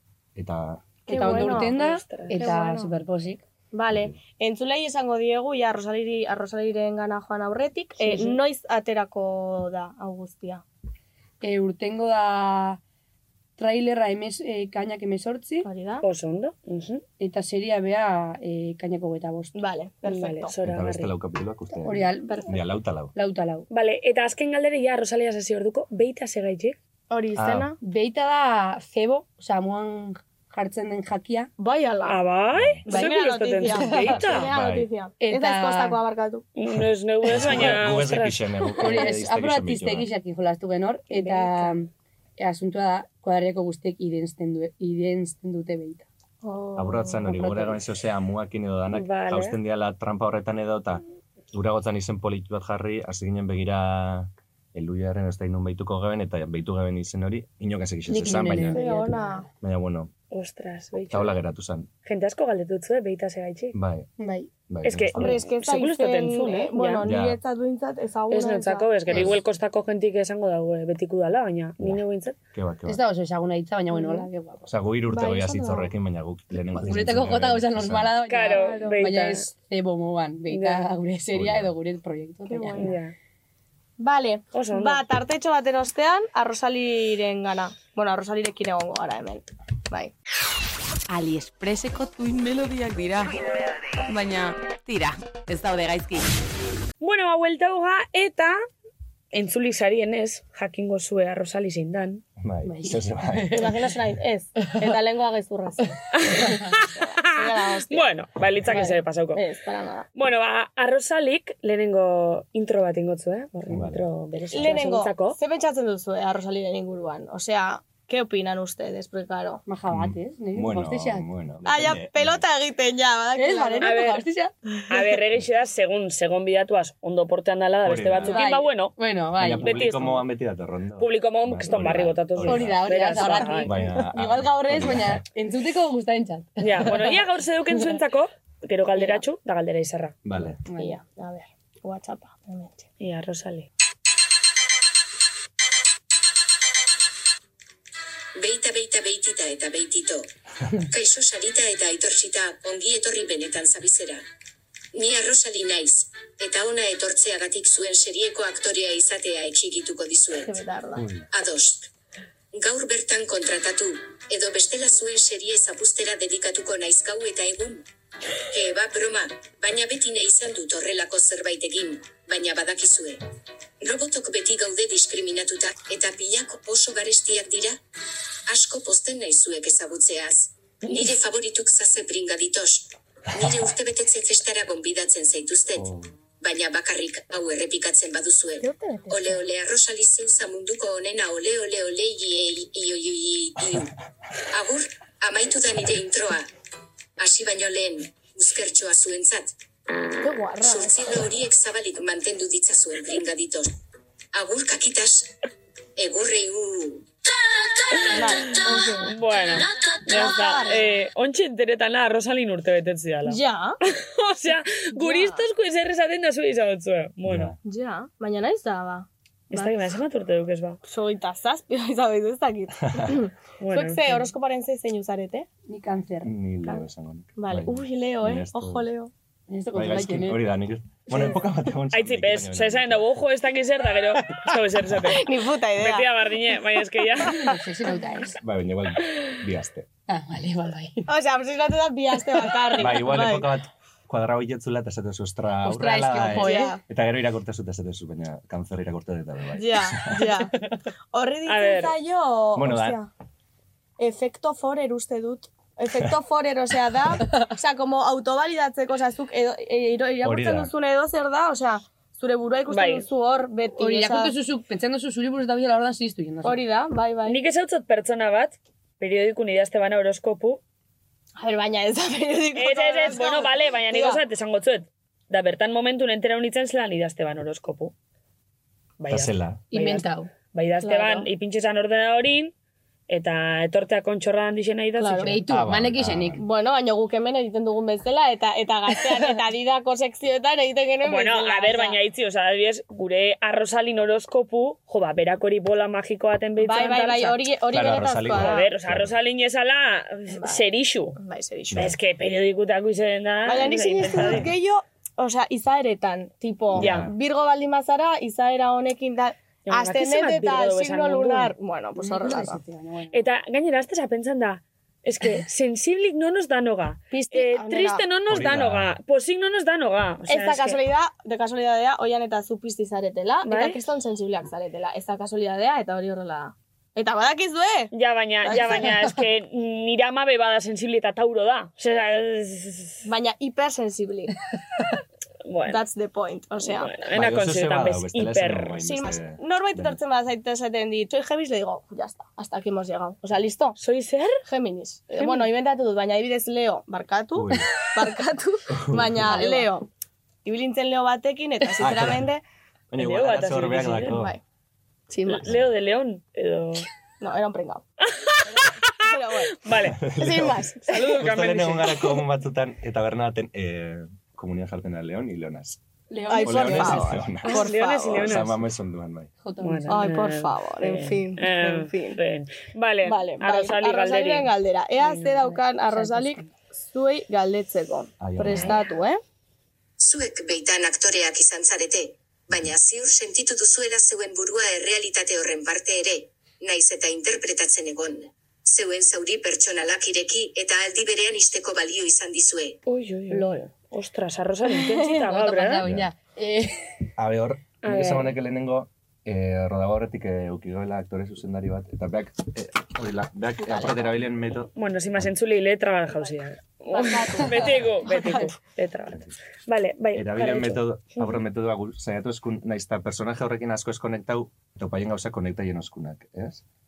eta eta ondo bueno. urten da, Ostras. eta bueno. superposik. Bale, entzulei esango diegu, ja, Rosaliri, a Rosaliren gana joan aurretik, Sí, eh, sí. noiz aterako da hau guztia? E, urtengo da trailerra emez, e, kainak emezortzi. Hori da. Oso ondo. Eta seria bea e, kainak hogeita bost. Vale, perfecto. Eta beste lau kapituloak uste. Hori al, perfecto. Ja, lauta lau. Lauta lau. Bale, eta azken galdere ja Rosalia sasi orduko, beita segaitik. Hori izena. Ah. Beita da cebo, osea, moan jartzen den jakia. Bai, ala. Ah, bai? Bai, Seguro mera ez dut notizia. entzun, Zena Beita? Bai. notizia. Eta- Eta... Ez da izkostakoa barkatu. No ez neu ez, baina... Gu ez ostras. ekixen. Hori ez, apurat iztegizak jolastu genor, eta e, asuntua da, kuadriako guztiek irensten, du, irensten dute beita. Oh. Aburratzen hori, gora egon zeo zea muakin edo danak, Vale. jausten diala trampa horretan edo, eta uragotzan izen politu bat jarri, hasi ginen begira eluiaren ez da inun behituko geben, eta behitu geben izen hori, inok ez egizaz Nik esan, nire baina, Ze ona. baina, bueno, Ostras, beita. taula geratu zen. Jente asko galdetutzu, eh, beita segaitik. Bai, Bai. bai. Ez que- Hombre, ez que ez da Sekulo ez dut izen, entzun, eh? eh, bueno, Ja. niretzat duintzat ezaguna. Ez notzako, ez gero Ez. igual kostako jentik esango dago eh, betiku dala, baina nino bintzat. Ke ba, ke Ez ba. da oso ezaguna hitza, baina bueno, hola, que guapo. Osa, gu irurte Bai, goi esan da. azitzorrekin, baina guk lehenengo aldiz Guretako entzun Ba, jota genuen. gauza Osea, normala da, Karo, Claro. beita. baina ez cebo moan, Ja. beita gure seria Hori da. edo gure proiektu. Qué guay. Ja. Vale, Oso ondo. ba, tartetxo baten ostean, arrosaliren gana. Bueno, arrosalirekin egongo gara hemen. Bai. AliExpresseko tuin melodiak dira. Baina, tira, ez daude gaizki. Bueno, ba, buelta hoga, eta entzulik zarien ez, jakingo zue arrozali zindan. Bai, zeu ze bai. Imaginatzen nahi, ez. Eta lehenkoa gaizurra zen. Zera da hostia. Bueno, ba, litzak ez ere pasauko. Ez, para nada. Bueno, ba, arrozalik lehenengo intro bat ingotzu, eh? Horren Vale. intro berezia. Lehenengo, seguntzako. ze pentsatzen duzu eh, arrosaliren inguruan? Osea, ke opinan ustedes, porque claro. Maja bat, Mm, ez? Nire, Bueno, gauztexeak. bueno. Ah, ja, depende. pelota egiten, ja, badakit. Ez, bale, A ver. nire, gauztexeak. A ber, egixe da, segun, segun bidatuaz, ondo portean dala da beste Hori da. batzukin, Bai. ba, bueno, Bueno, bai. Baina beti publiko ez- moan beti datorren do. publiko maun Bai, keston hori da, barri botatu zuen. Hori da, hori da, Beraz, da, ba, bai. horretik. Baina... Igual gaur ez, hori da. baina entzuteko guztain txat. Ja, bueno, ia gaur zeuken zuentzako, gero galderatxu, da galdera izarra. Vale. Ia, a ver, whatsappa. hementxe. Ia, Rosali. Beita, beita, beitita eta beitito. Kaixo sarita eta aitortzita, ongi etorri benetan zabizera. Ni arrosali naiz, eta ona etortzeagatik zuen serieko aktorea izatea etxigituko dizuet. Ze betarda. Ados. Gaur bertan kontratatu, edo bestela zuen serie zapustera dedikatuko naiz gau eta egun. Eba broma, baina beti nahi izan dut horrelako zerbait egin, baina badakizue. Robotok beti gaude diskriminatuta, eta pilak oso garestiak dira. Asko posten naizuek ezagutzeaz. Nire favorituk zaze pringaditos. Nire urtebetetze festara gonbidatzen zaituztet. Baina bakarrik hau errepikatzen baduzue. Ole ole arrosali zeuza munduko onena ole ole ole iei ioi ioi iu. Agur, amaitu da nire introa. Hasi baino lehen, uzkertxoa zuentzat. Ke guarra. Surtzido horiek zabalik mantendu ditzazuen pringaditos. Agur kakitas, egurrei uu. Vale, ok. Bueno, ya está. Eh, ontsi enteretana Rosalin urte betetzi dala. Ja, Osea, guri iztozko ezer esaten da zuen izan dutzue. Bueno, ja, baina naiz da, ba. ez da gina, zenbat urte duk ez ba. Soita zazpi, izan ez dakit. Bueno, Zuek ze, horoskoparen ze zein uzarete? Ni kanzer. Mm. Ni leo esango nik. Vale. Bai. Ui, Leo, eh? Nire ez du- Ojo, Leo. Ni ez Bai, dut gaizki, kontratzen, eh? hori da, nik... Bueno, epoka bat egon bai. zen. Aitzi pez, osea, esan dugu, ojo, ez dakiz zer da gero, ez dago ezer esaten. Ni puta Betia idea. bardine, baina ez que ya. Obsesionauta ez. Bai, baina igual, bi aste. Ah, bale, bai, bai. Osea, obsesionatu da bi aste bakarrik. Bai, igual epoka bat kuadra hori jetzula eta esatu zu ostra Ostra, aurrela, ez que ojo, eh? eh? Ja. Eta gero irakorte zu eta esatu zu, baina kanzer irakorte dut, bai. Ja, ja. Horri A ver. ditzen zaio, Bueno, da- ostia, efekto forer uste dut. Efekto forer, osea, da, osea, como autobalidatzeko, osea, zuk edo, e, iro- Hori irakurtzen da. duzun edo zer da, osea, zure burua ikusten Bai. duzu hor, beti, Hori osea, irakurtu zuzuk, pentsan duzu zuri buruz da bila ordan ziztu jendu. hori da, bai, bai. Nik ez hau zot pertsona bat, periodikun idazte bana horoskopu. A ver, baina ez da periodiko. Ez, ez, ez, bueno, bale, baina nik Tía. osat esango zuet. Da, bertan momentu entera unitzen zelan idazte ban horoskopu. Bai, Eta zela. Inventau. Bai, idazte Claro. ban, ipintxe zan ordena horin, Eta etortea kontxorra handi nahi da. Claro, zituen. behitu, Ah, vale, manek izenik. ah, vale. Bueno, baina guk hemen egiten dugun bezala, eta eta gaztean eta didako sekzioetan egiten genuen Bueno, bezala, a ber, osea. baina itzi, oza, adibidez, gure arrosalin horoskopu, jo, ba, berak hori bola magiko baten behitzen. Bai, bai, bai, hori- hori Claro, benetakoa Arrosalin. da. A ber, oza, arrosalin ezala, zerixu. Bai, zerixu. Ba, eske periodikutako izan da. Baina nik sinestu dut gehiago, osea, izaeretan, tipo, Ja. Virgo baldin bazara, izaera honekin da, Ja, ascendente badakizu bat eta Virgo dugu esan Mm, bai, signo munduan. lunar, bueno, pues horrela. Eta gainera, azte zapentzan da, eske, sensiblik no nos danoga, eh, onena. triste no nos Hori da. danoga, posik no nos danoga. Ez da kasualidad, de kasualidadea, oian eta zu pizti zaretela, Bai. eta kriston sensibleak zaretela. Ez da kasualidadea, eta hori horrela da. Eta badakizue! Ja, baina, ja, Bai. baina, eske nire amabe bada sensibli eta tauro da. Osea, Baina hipersensibli. That's the point, osea. Bueno, ena Bai, oso kontzeptu zeba bez, dau, bestela hiper. esan nuen, Sin más, beste- norbait etortzen bat zaite esaten dit, soy Géminis, le digo, ya está, hasta aquí hemos llegado. O sea, listo. Soy zer? Géminis. Eh, Géminis. bueno, inventatu dut, baina adibidez Leo, barkatu, barkatu, baina Bai, ba. Leo. Ibilintzen Leo batekin, eta sinceramente... Baina igual arazo horbeak dako. Bai. Sin más. Leo de León, edo... No, era un pringao. Pero bueno. Vale. Sin más. Saludos, Justo lehen Carmen. egon gara komun batzutan, eta berna baten eh, komunian jartzen da León y Leonas. Leones. Ay, O por Leones y favor. Leonas. Por Leones y favor. Leonas. Osa, mama esan duan, bai. Ay, por favor, en fin, en fin. Vale, Vale, bai, Arrosali Arrosaliren galderi. galdera. Ea ze daukan arrozalik zuei galdetzeko. Ai, ama. Prestatu, eh? Zuek beitan aktoreak izan zarete, baina ziur sentitu duzuela zeuen burua errealitate horren parte ere, naiz eta interpretatzen egon. Zeuen zauri pertsonalak ireki eta aldi berean isteko balio izan dizue. Oi, oi, oi. Lol. Ostras, arrosali intentsita gaur, eh? Ja. Habe hor, A nik ver. esan honek lehenengo, eh, rodagorretik eh, eukigela aktore zuzendari bat, eta beak, eh, hori la, beak aprat erabilen meto, Bueno, sin más entzulei letra bat jauzia. Betiko, betiko, letra bat. Eh, Vale, bai. erabilen jarraitu. metodo, aurre metodoa gu, saiatu eskun, nahiz eta personaje horrekin asko eskonektau, eta opaien gauza konektaien oskunak, ez?